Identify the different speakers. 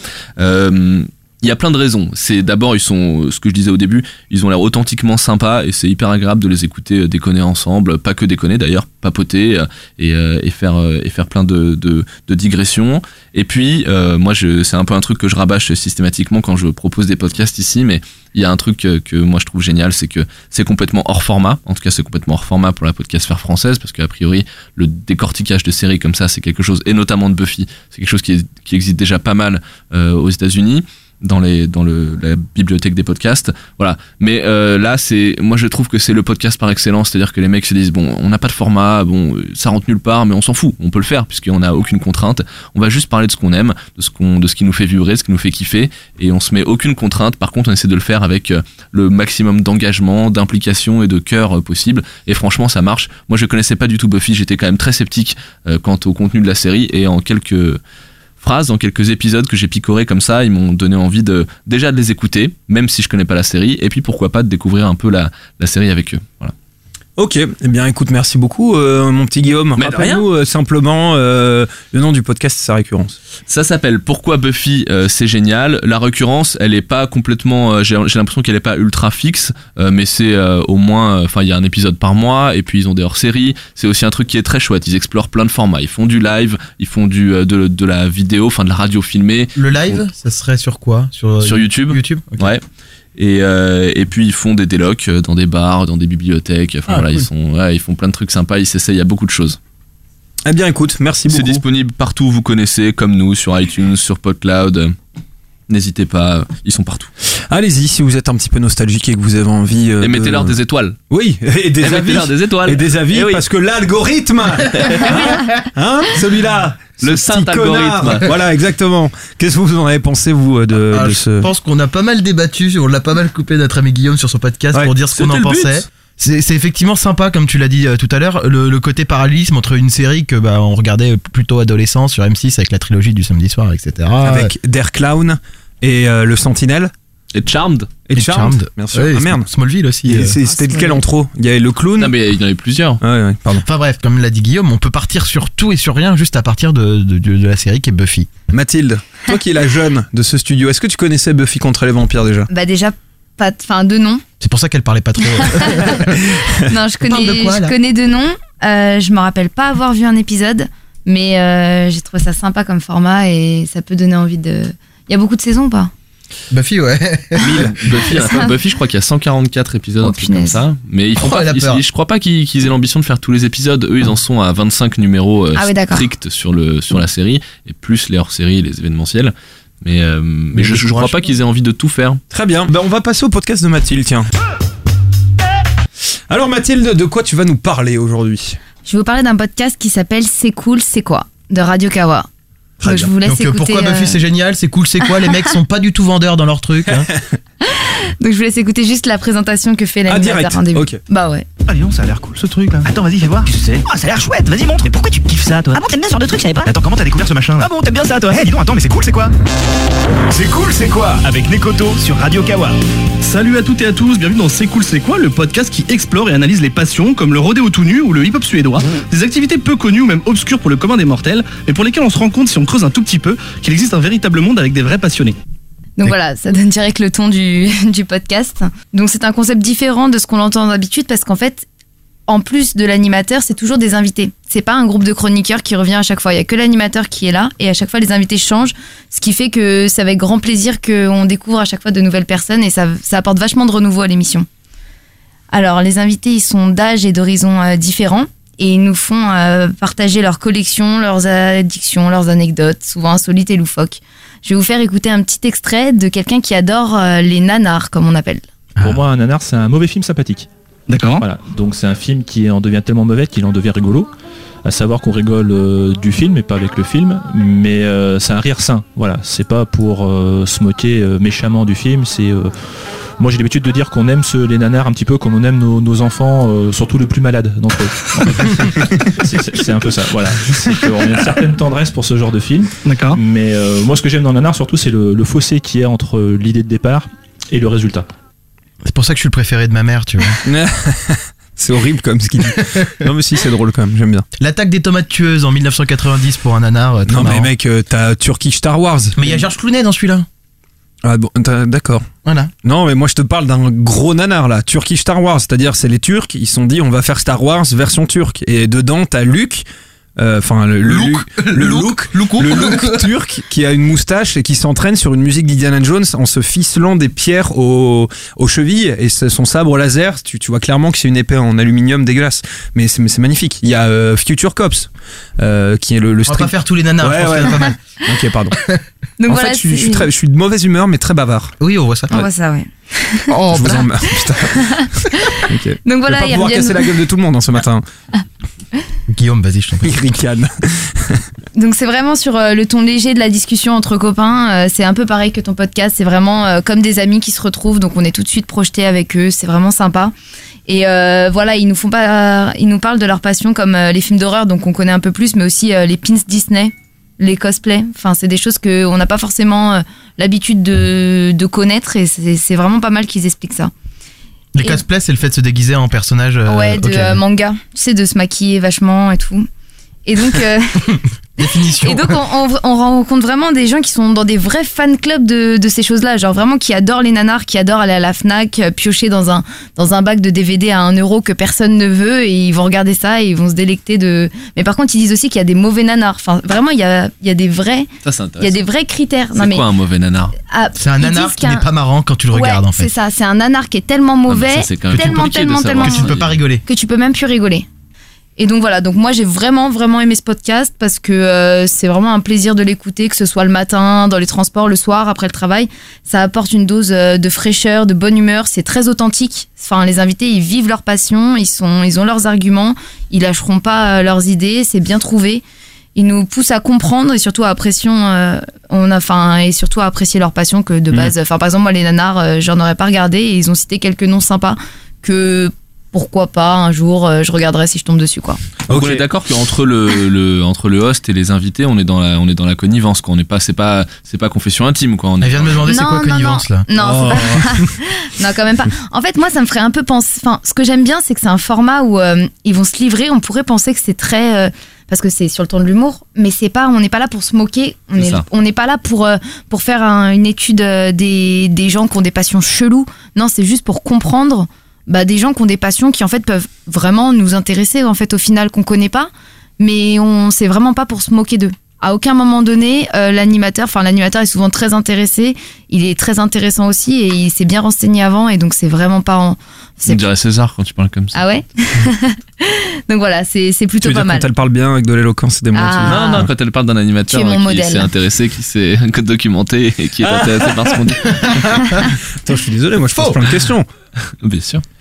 Speaker 1: Il y a plein de raisons. C'est d'abord ils sont, ce que je disais au début, ils ont l'air authentiquement sympas et c'est hyper agréable de les écouter euh, déconner ensemble, pas que déconner d'ailleurs, papoter euh, et, euh, et faire et faire plein de, digressions. Et puis moi c'est un peu un truc que je rabâche systématiquement quand je propose des podcasts ici, mais il y a un truc que, moi je trouve génial, c'est que c'est complètement hors format. En tout cas, c'est complètement hors format pour la podcast faire française, parce qu'a priori, le décortiquage de séries comme ça, c'est quelque chose, et notamment de Buffy, c'est quelque chose qui, existe déjà pas mal aux États-Unis dans les dans le la bibliothèque des podcasts. Voilà. Mais euh, là c'est moi je trouve que c'est le podcast par excellence. C'est à dire que les mecs se disent bon on n'a pas de format bon euh, ça rentre nulle part mais on s'en fout. On peut le faire puisqu'on n'a aucune contrainte. On va juste parler de ce qu'on aime de ce qu'on de ce qui nous fait vibrer de ce qui nous fait kiffer. Et on se met aucune contrainte. Par contre on essaie de le faire avec euh, le maximum d'engagement d'implication et de cœur euh, possible. Et franchement ça marche. Moi je connaissais pas du tout Buffy. J'étais quand même très sceptique euh, quant au contenu de la série. Et en quelques phrases dans quelques épisodes que j'ai picoré comme ça, ils m'ont donné envie de déjà de les écouter, même si je connais pas la série, et puis pourquoi pas de découvrir un peu la, série avec eux.
Speaker 2: Ok, eh bien écoute, merci beaucoup, euh, mon petit Guillaume. Rappelle-nous euh, simplement euh, le nom du podcast et sa récurrence.
Speaker 1: Ça s'appelle Pourquoi Buffy euh, c'est génial. La récurrence, elle est pas complètement, euh, j'ai j'ai l'impression qu'elle est pas ultra fixe, euh, mais c'est euh, au moins, enfin il y a un épisode par mois, et puis ils ont des hors-séries. C'est aussi un truc qui est très chouette. Ils explorent plein de formats. Ils font du live, ils font du euh, de, de la vidéo, enfin de la radio filmée
Speaker 3: Le live, ça serait sur quoi? Sur,
Speaker 1: sur YouTube.
Speaker 3: YouTube Ok.
Speaker 1: Ouais. Et, euh, et puis ils font des délocs euh, dans des bars, dans des bibliothèques. Enfin
Speaker 3: Ah,
Speaker 1: voilà,
Speaker 3: cool.
Speaker 1: ils sont, ouais, ils font plein de trucs sympas. Ils s'essayent à beaucoup de choses.
Speaker 2: Eh bien écoute, merci
Speaker 1: C'est
Speaker 2: beaucoup.
Speaker 1: disponible partout où vous connaissez, comme nous, sur iTunes, sur PodCloud. N'hésitez pas, ils sont partout.
Speaker 2: Allez-y, si vous êtes un petit peu nostalgique et que vous avez envie. euh,
Speaker 1: Et mettez-leur
Speaker 2: de-
Speaker 1: des étoiles.
Speaker 2: Oui, et des
Speaker 1: Et
Speaker 2: avis.
Speaker 1: des étoiles.
Speaker 2: Et des avis,
Speaker 1: Eh oui.
Speaker 2: parce que l'algorithme Hein Celui-là
Speaker 1: Le
Speaker 2: ce
Speaker 1: saint algorithme.
Speaker 2: Voilà, exactement. Qu'est-ce que vous en avez pensé, vous, euh, de,
Speaker 3: Ah,
Speaker 2: de
Speaker 3: je
Speaker 2: ce.
Speaker 3: pense qu'on a pas mal débattu, on l'a pas mal coupé notre ami Guillaume sur son podcast
Speaker 2: Ouais,
Speaker 3: pour dire ce qu'on en
Speaker 1: but.
Speaker 3: C'est effectivement sympa, comme tu l'as dit euh, tout à l'heure, le, le côté parallélisme entre une série que bah, on regardait plutôt adolescent sur M6 avec la trilogie du samedi soir, etc.
Speaker 2: Avec Der Clown et euh, le Sentinelle
Speaker 1: Et Charmed.
Speaker 2: et,
Speaker 3: Et
Speaker 2: Charmed,
Speaker 3: Charmed.
Speaker 2: bien sûr.
Speaker 3: Ouais,
Speaker 2: ah merde.
Speaker 3: Smallville aussi. Euh.
Speaker 2: c'est- C'était lequel en trop Il y avait le clown.
Speaker 1: Non, mais il y en avait plusieurs.
Speaker 2: Ouais, ouais, pardon.
Speaker 3: Enfin bref, comme l'a dit Guillaume, on peut partir sur tout et sur rien juste à partir de, de, de- de la série qui est Buffy.
Speaker 2: Mathilde, toi qui es la jeune de ce studio, est-ce que tu connaissais Buffy contre les vampires déjà?
Speaker 4: Bah déjà, pas, enfin deux noms.
Speaker 3: C'est pour ça qu'elle parlait pas trop.
Speaker 4: Non, je connais,
Speaker 3: de quoi,
Speaker 4: je connais deux noms. Euh, je me rappelle pas avoir vu un épisode, mais euh, j'ai trouvé ça sympa comme format et ça peut donner envie de. Il y a beaucoup de saisons ou pas?
Speaker 3: Buffy, ouais.
Speaker 1: Buffy, Buffy, je crois qu'il y a 144 épisodes,
Speaker 4: Oh,
Speaker 1: un truc comme ça. Mais ils font
Speaker 3: Oh,
Speaker 1: pas, ils- je crois pas qu'ils aient l'ambition de faire tous les épisodes. Eux, ils en sont à 25 numéros euh,
Speaker 4: Ah oui,
Speaker 1: stricts sur, le, sur la série, et plus les hors-séries, les événementiels. Mais, euh, mais je,
Speaker 3: je
Speaker 1: je crois pas qu'ils aient envie de tout faire.
Speaker 2: Très bien. Ben, on va passer au podcast de Mathilde, tiens. Alors Mathilde, de quoi tu vas nous parler aujourd'hui?
Speaker 4: Je vais vous parler d'un podcast qui s'appelle C'est cool, c'est quoi? De Radio Kawa.
Speaker 2: Très
Speaker 4: je vous laisse
Speaker 3: Donc euh,
Speaker 4: écouter.
Speaker 3: pourquoi Buffy
Speaker 4: euh,
Speaker 3: c'est génial, c'est cool, c'est quoi Les mecs sont pas du tout vendeurs dans leur truc. hein.
Speaker 4: Donc je vous laisse écouter juste la présentation que fait
Speaker 2: Ah,
Speaker 4: l'animateur
Speaker 2: direct.
Speaker 4: en début.
Speaker 2: Ok.
Speaker 4: Bah ouais.
Speaker 5: Ah dis donc, ça a l'air cool ce truc là. Attends, vas-y, fais voir. Qu'est-ce que c'est Ah, ça a l'air chouette, vas-y, montre. Mais pourquoi tu kiffes ça, toi Ah bon, t'aimes bien ce genre de truc, je savais pas. Attends, comment t'as découvert ce machin là Ah bon, t'aimes bien ça, toi Eh, dis donc, attends, mais c'est cool, c'est quoi C'est cool, c'est quoi Avec Nekoto sur Radio Kawa.
Speaker 6: Salut à toutes et à tous, bienvenue dans C'est cool c'est quoi, le podcast qui explore et analyse les passions comme le rodéo tout nu ou le hip-hop suédois, des activités peu connues ou même obscures pour le commun des mortels, mais pour lesquelles on se rend compte si on creuse un tout petit peu qu'il existe un véritable monde avec des vrais passionnés.
Speaker 4: Donc voilà, ça donne direct le ton du, du podcast. Donc c'est un concept différent de ce qu'on entend d'habitude parce qu'en fait, en plus de l'animateur, c'est toujours des invités. C'est pas un groupe de chroniqueurs qui revient à chaque fois. Il y a que l'animateur qui est là et à chaque fois les invités changent, ce qui fait que c'est avec grand plaisir qu'on découvre à chaque fois de nouvelles personnes et ça, ça apporte vachement de renouveau à l'émission. Alors les invités ils sont d'âge et d'horizons euh, différents et ils nous font euh, partager leurs collections, leurs addictions, leurs anecdotes, souvent insolites et loufoques. Je vais vous faire écouter un petit extrait de quelqu'un qui adore euh, les nanars comme on appelle.
Speaker 7: Pour moi, un nanar, c'est un mauvais film sympathique.
Speaker 6: D'accord.
Speaker 7: Voilà. Donc c'est un film qui en devient tellement mauvais qu'il en devient rigolo. À savoir qu'on rigole euh, du film et pas avec le film, mais euh, c'est un rire sain. Voilà. C'est pas pour euh, se moquer euh, méchamment du film. C'est euh, moi j'ai l'habitude de dire qu'on aime ce- les nanars un petit peu comme on aime nos, nos enfants, euh, surtout le plus malade d'entre eux. C'est- un peu ça. Voilà. Qu'on a une certaine tendresse pour ce genre de film.
Speaker 6: D'accord.
Speaker 7: Mais euh, moi ce que j'aime dans le nanar surtout c'est le, le fossé qui est entre euh, l'idée de départ et le résultat.
Speaker 3: C'est pour ça que je suis le préféré de ma mère, tu vois.
Speaker 2: c'est horrible comme ce qu'il dit. Non mais si c'est drôle quand même, j'aime bien.
Speaker 3: L'attaque des tomates tueuses en 1990 pour un nanar. très
Speaker 2: Non mais mec, t'as Turkish Star Wars.
Speaker 3: Mais il y a Georges Clooney dans celui-là.
Speaker 2: Ah bon, d'accord.
Speaker 3: Voilà.
Speaker 2: Non mais moi je te parle d'un gros nanar là, Turkish Star Wars, c'est-à-dire c'est les Turcs, ils se sont dit on va faire Star Wars version turque et dedans t'as Luke, enfin le, le
Speaker 3: Luke.
Speaker 2: le look, le look turc qui a une moustache et qui s'entraîne sur une musique d'Indiana Jones en se ficelant des pierres aux, aux chevilles et son sabre laser, tu, tu vois clairement que c'est une épée en aluminium dégueulasse, mais c'est mais c'est magnifique. Il y a euh, Future Cops euh, qui est le, le
Speaker 3: On va pas faire tous les nanars.
Speaker 2: Ouais,
Speaker 3: je pense
Speaker 2: ouais.
Speaker 3: pas mal.
Speaker 2: Ok pardon.
Speaker 4: Donc
Speaker 2: en
Speaker 4: voilà,
Speaker 2: fait je suis, je, suis très- je suis de mauvaise humeur mais très bavard.
Speaker 3: Oui, on voit ça.
Speaker 4: On voit ça, ouais.
Speaker 2: je vous en putain. Ok.
Speaker 4: Donc voilà,
Speaker 2: je vais pas pouvoir casser la gueule de tout le monde hein, ce matin.
Speaker 3: Guillaume, vas-y, je t'en prie.
Speaker 2: Ricane.
Speaker 4: Donc c'est vraiment sur euh, le ton léger de la discussion entre copains. Euh, c'est un peu pareil que ton podcast. C'est vraiment euh, comme des amis qui se retrouvent. Donc on est tout de suite projeté avec eux. C'est vraiment sympa. Et euh, voilà, ils nous font pas, ils nous parlent de leur passion comme les films d'horreur, donc on connaît un peu plus, mais aussi les pins Disney, les cosplays. Enfin, c'est des choses que on n'a pas forcément l'habitude de, de connaître. Et c'est vraiment pas mal qu'ils expliquent ça.
Speaker 3: Les cosplays, c'est le fait de se déguiser en personnage. euh,
Speaker 4: ouais, de euh, manga. Tu sais, de se maquiller vachement et tout. Et donc. euh,
Speaker 3: Définition.
Speaker 4: Et donc, on, on- on rencontre vraiment des gens qui sont dans des vrais fan clubs de, de ces choses-là. Genre vraiment qui adorent les nanars, qui adorent aller à la Fnac, euh, piocher dans un, dans un bac de DVD à 1 euro que personne ne veut et ils vont regarder ça et ils vont se délecter de. Mais par contre, ils disent aussi qu'il y a des mauvais nanars. Enfin, vraiment, il y a, il y a des vrais.
Speaker 1: Ça,
Speaker 4: Il y a des vrais critères.
Speaker 1: C'est quoi un mauvais nanar?
Speaker 4: Ah,
Speaker 3: C'est un nanar qui n'est pas marrant quand tu le regardes en fait.
Speaker 4: C'est ça, c'est un nanar qui est tellement mauvais,
Speaker 1: ça, même
Speaker 4: tellement, tellement, tellement.
Speaker 3: Que tu ne peux pas rigoler.
Speaker 4: que tu peux même plus rigoler. Et donc voilà, donc moi j'ai vraiment vraiment aimé ce podcast parce que euh, c'est vraiment un plaisir de l'écouter, que ce soit le matin, dans les transports, le soir, après le travail. Ça apporte une dose euh, de fraîcheur, de bonne humeur, c'est très authentique. Enfin, les invités, ils vivent leur passion, ils, sont, ils ont leurs arguments, ils lâcheront pas euh, leurs idées, c'est bien trouvé. Ils nous poussent à comprendre et surtout à apprécier, euh, on a, enfin, et surtout à apprécier leur passion que de
Speaker 1: Mhm.
Speaker 4: base. Enfin, par exemple, moi, les nanars, euh, j'en aurais pas regardé et ils ont cité quelques noms sympas que pourquoi pas un jour euh, je regarderai si je tombe dessus quoi.
Speaker 1: Donc on est d'accord qu'entre le, le entre le host et les invités, on est dans la on est dans la connivence quoi. On n'est pas c'est pas c'est pas confession intime quoi. On est
Speaker 3: Elle vient de me demander c'est
Speaker 4: Non,
Speaker 3: quoi
Speaker 4: non,
Speaker 3: connivence là
Speaker 4: Non,
Speaker 3: Oh.
Speaker 4: pas... non, quand même pas. En fait, moi, ça me ferait un peu penser. Enfin, ce que j'aime bien, c'est que c'est un format où euh, ils vont se livrer. On pourrait penser que c'est très. euh, parce que c'est sur le ton de l'humour, mais c'est pas. On n'est pas là pour se moquer. On est, on n'est pas là pour euh, pour faire un- une étude des des gens qui ont des passions cheloues. Non, c'est juste pour comprendre. Bah, des gens qui ont des passions qui en fait peuvent vraiment nous intéresser en fait au final qu'on connaît pas, mais on c'est vraiment pas pour se moquer d'eux. À aucun moment donné, euh, l'animateur, enfin l'animateur est souvent très intéressé, il est très intéressant aussi et il s'est bien renseigné avant et donc c'est vraiment pas en.
Speaker 1: On
Speaker 4: c'est-
Speaker 1: dirait César quand tu parles comme ça.
Speaker 4: Ah ouais? Donc voilà, c'est c'est
Speaker 2: Tu
Speaker 4: plutôt
Speaker 2: veux
Speaker 4: pas
Speaker 2: dire
Speaker 4: mal.
Speaker 2: quand elle parle bien avec de l'éloquence et des mots.
Speaker 4: Ah.
Speaker 1: Non, non, quand elle parle d'un animateur qui
Speaker 4: modèle.
Speaker 1: s'est intéressé, qui s'est documenté et qui est intéressé par ce qu'on dit.
Speaker 2: Attends, je suis désolé, moi je pose plein de questions.
Speaker 1: Bien sûr.